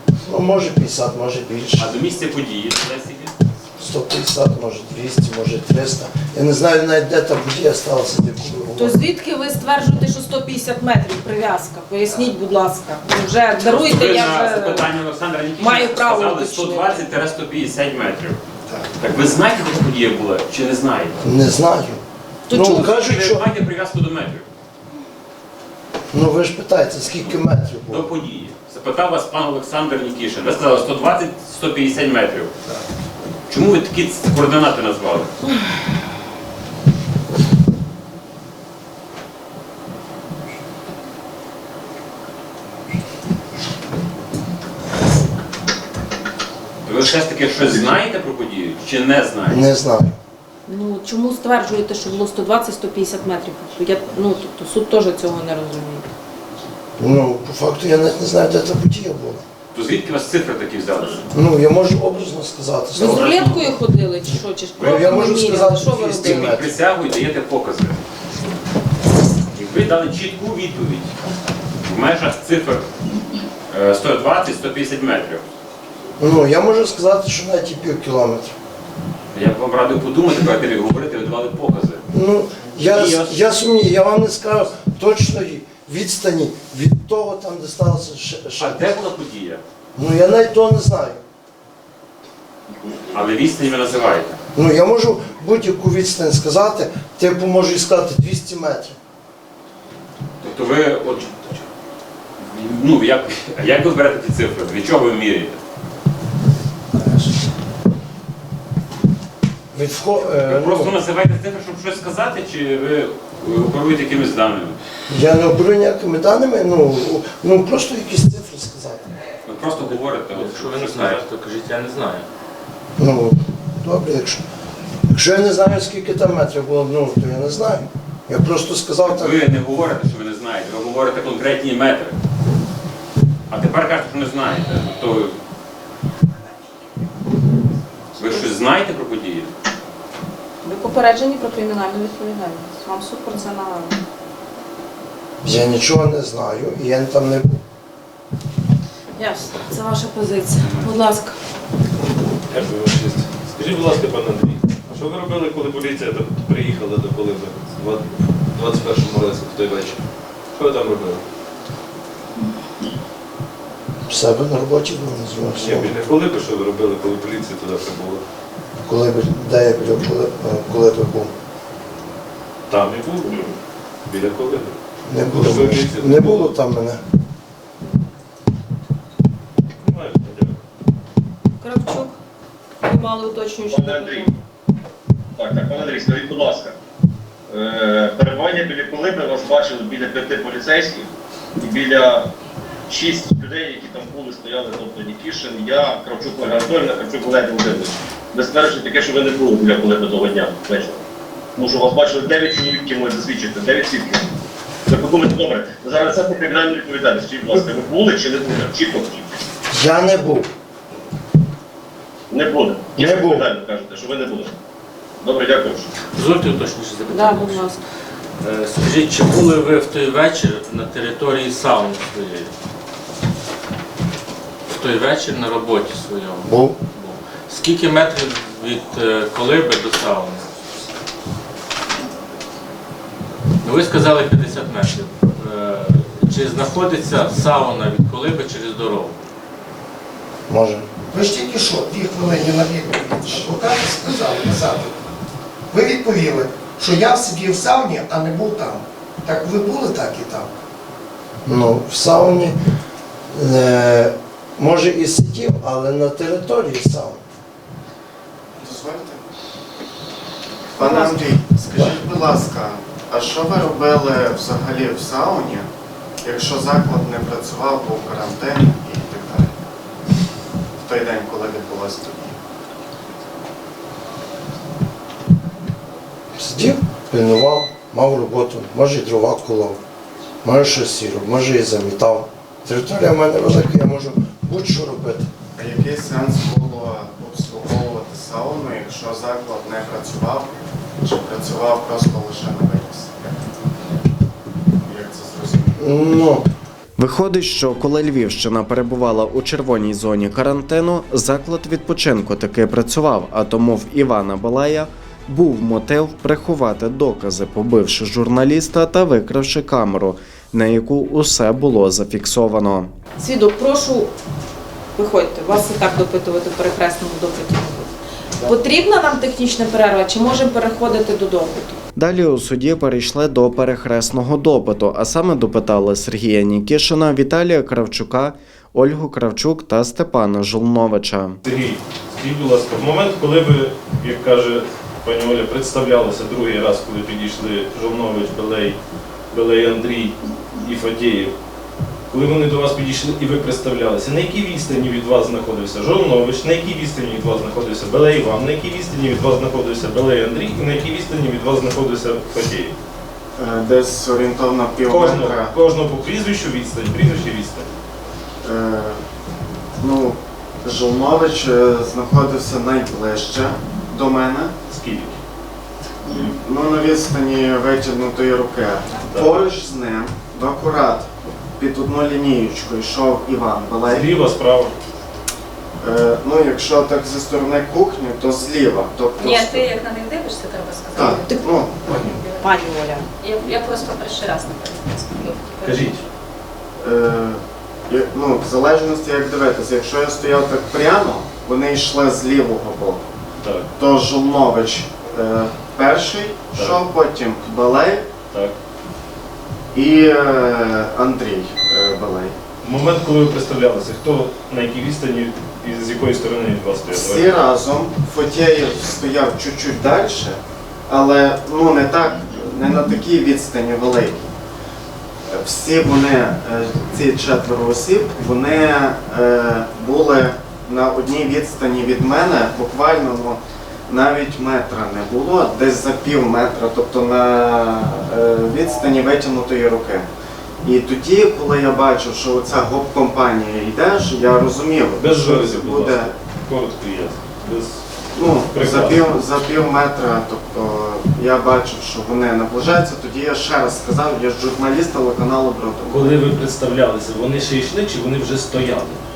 Ну, може 50, може більше. а до місця події десь скільки? 150, може 200, може 300. Я не знаю навіть, де та подія сталася, де коли То звідки ви стверджуєте, що 150 метрів прив'язка? Поясніть, будь ласка. Ну, Вже даруйте, Ви я на вже запитання Олександра Нікішина маю право сказали уточнити. 120-150 метрів. Так. Так ви знаєте, де подія була чи не знаєте? Не знаю. То ну, чому? кажуть, Ви що... маєте прив'язку до метрів, Ну ви ж питаєте, скільки метрів до було? події. Запитав вас пан Олександр Нікішин. Ви сказали 120-150 метрів. Чому ви такі координати назвали? Ви все ж таки щось знаєте про подію чи не знаєте? Не знаю. Ну чому стверджуєте, що було 120-150 метрів? Я, ну, тобто суд теж цього не розуміє. Ну, по факту я навіть не знаю, де та подія була. То звідки у вас цифри такі взялися? Ну, я можу образно сказати. Ви з рулеткою ходили чи що? Чи ж Ну, я можу міряли? сказати, що ви 200 робили? Ви присягу і даєте покази. І ви дали чітку відповідь в межах цифр е, 120-150 метрів. Ну, я можу сказати, що навіть і пів кілометра. Я б вам радив подумати, перед тим, як говорити, ви давали покази. Ну, я, І я- я сумнію, я вам не скажу точної відстані від того, там, де сталося ще. А де була подія? Ну, я навіть того не знаю. Але відстань ви називаєте. Ну, я можу будь-яку відстань сказати, типу можу і сказати 200 метрів. Тобто ви от. Ну, як, як ви берете ті цифри? Від чого ви міряєте? Вхо... Ви е, просто ну, називаєте цифри, щоб щось сказати, чи ви е, оперуєте якимись даними? я не оперую ніякими даними, ну, ну просто якісь цифри сказати. Ви просто говорите, от, Якщо ви не знаєте, то кажіть, я не знаю. Ну, добре, якщо. Якщо я не знаю, скільки там метрів було, ну, то я не знаю. Я просто сказав так. Ви не говорите, що ви не знаєте, ви говорите конкретні метри. А тепер кажете, що не знаєте. Тобто ви щось знаєте про події? Попереджені про кримінальну відповідальність. Вам суд про це нагадує. Я нічого не знаю, і я там не був. Ясно. Це ваша позиція. Будь ласка. Дякую, ваша честь. Скажіть, будь ласка, пане Андрій, а що ви робили, коли поліція до- приїхала до Колиби? Два- в 21-му році в той вечір? Що ви там робили? В себе на роботі був Ні, називався. біля Колиби, що ви робили, коли поліція туди прибула? Коли б де я біля коли, е, коли би був. Там і був, біля Колиби. Не було, Ви мене. не було там мене. Кравчук, ви мали уточнюючи Пане Андрій. Так, так, пане Андрій, скажіть, будь ласка. Е, перебування біля Колиби вас бачили біля п'яти поліцейських і біля шість людей, які там були, стояли, тобто Нікішин, я, Кравчук Ольга Анатольовна, Кравчук Олег Володимирович. Ви стверджуєте таке, що ви не були біля Колиби того дня вечора. Тому що вас бачили 9 чоловік, які можуть засвідчити, 9 свідків. Ви подумайте, добре, зараз це по кримінальній відповідальності. Скажіть, будь ласка, ви були чи не були? Чітко скажіть. Я не був. Не були. Не був. питання кажете, що ви не були. Добре, дякую. Дозвольте уточніше Да, будь ласка. Е, Скажіть, чи були ви в той вечір на території сауни своєї? В той вечір на роботі своєму? Був. Був. Скільки метрів від е, колиби до сауни? Ну, ви сказали 50 метрів. Е, Чи знаходиться сауна від колиби через дорогу? Може. Ви ж тільки що, дві хвилини на відповідь. Адвокати сказали назад. Ви відповіли, що я сидів в сауні, а не був там. Так ви були так і там. Ну, в сауні, е, може і сидів, але на території сауни. Дозвольте. Пане Андрій, скажіть, будь ласка, а що ви робили взагалі в сауні, якщо заклад не працював, був карантин і так далі? В той день, коли відбулася подія? Сидів, пильнував, мав роботу, може і дрова колов, може щось сіру, може і замітав. Територія в мене велика, я можу будь-що робити. А який сенс було обслуговувати сауну, якщо заклад не працював, чи працював просто лише на виніс? Як це зрозуміти? Ну, Виходить, що коли Львівщина перебувала у червоній зоні карантину, заклад відпочинку таки працював, а тому в Івана Балая був мотив приховати докази, побивши журналіста та викравши камеру, на яку усе було зафіксовано. Свідок, прошу, виходьте, вас і так допитувати в перехресному допиті. не буде. Потрібна нам технічна перерва, чи можемо переходити до допиту? Далі у суді перейшли до перехресного допиту, а саме допитали Сергія Нікішина, Віталія Кравчука, Ольгу Кравчук та Степана Жолновича. Сергій, скажіть, будь ласка, в момент, коли ви, як каже пані Оля, представлялися другий раз, коли підійшли Жовнович, Белей, Белей Андрій і Фатєєв, коли вони до вас підійшли і ви представлялися, на якій відстані від вас знаходився Жовнович, на якій відстані від вас знаходився Белей Іван, на якій відстані від вас знаходився Белей Андрій і на якій відстані від вас знаходився Фатєєв? Е, Десь орієнтовно пів Кожного, метра. кожного по прізвищу відстань, прізвище відстань. Е, ну, Жолнович е, знаходився найближче до мене, Скільки? ну на відстані витягнутої руки. Так. Поруч з ним, акурат, під одну лінієчку йшов Іван Балей. Зліва, справа. Е, ну, якщо так зі сторони кухні, то зліва. Тобто, Ні, ти як на них дивишся, треба так, сказати. ну, Пані Оля. Я, я просто перший раз на Кажіть. е, ну, в залежності як дивитися, якщо я стояв так прямо, вони йшли з лівого боку. Так, То Жолнович е, перший Так. йшов, потім Балей так. І е, Андрій е, Балей. Момент, коли ви представлялися, хто на якій відстані і з якої сторони від вас стояв? Всі разом Фотєєв стояв чуть-чуть далі, але ну не так, не на такій відстані великій. Всі вони, е, ці четверо осіб, вони були на одній відстані від мене, буквально ну, навіть метра не було, десь за пів метра, тобто на е, відстані витягнутої руки. І тоді, коли я бачив, що ця гоп-компанія йде, я розумів, Без що будь буде. ласка. Коротко і ясно. Без... Ну, за пів, за пів метра, тобто я бачив, що вони наближаються, тоді я ще раз сказав, я ж журналіст телеканалу Бродом. Коли ви представлялися, вони ще йшли чи вони вже стояли?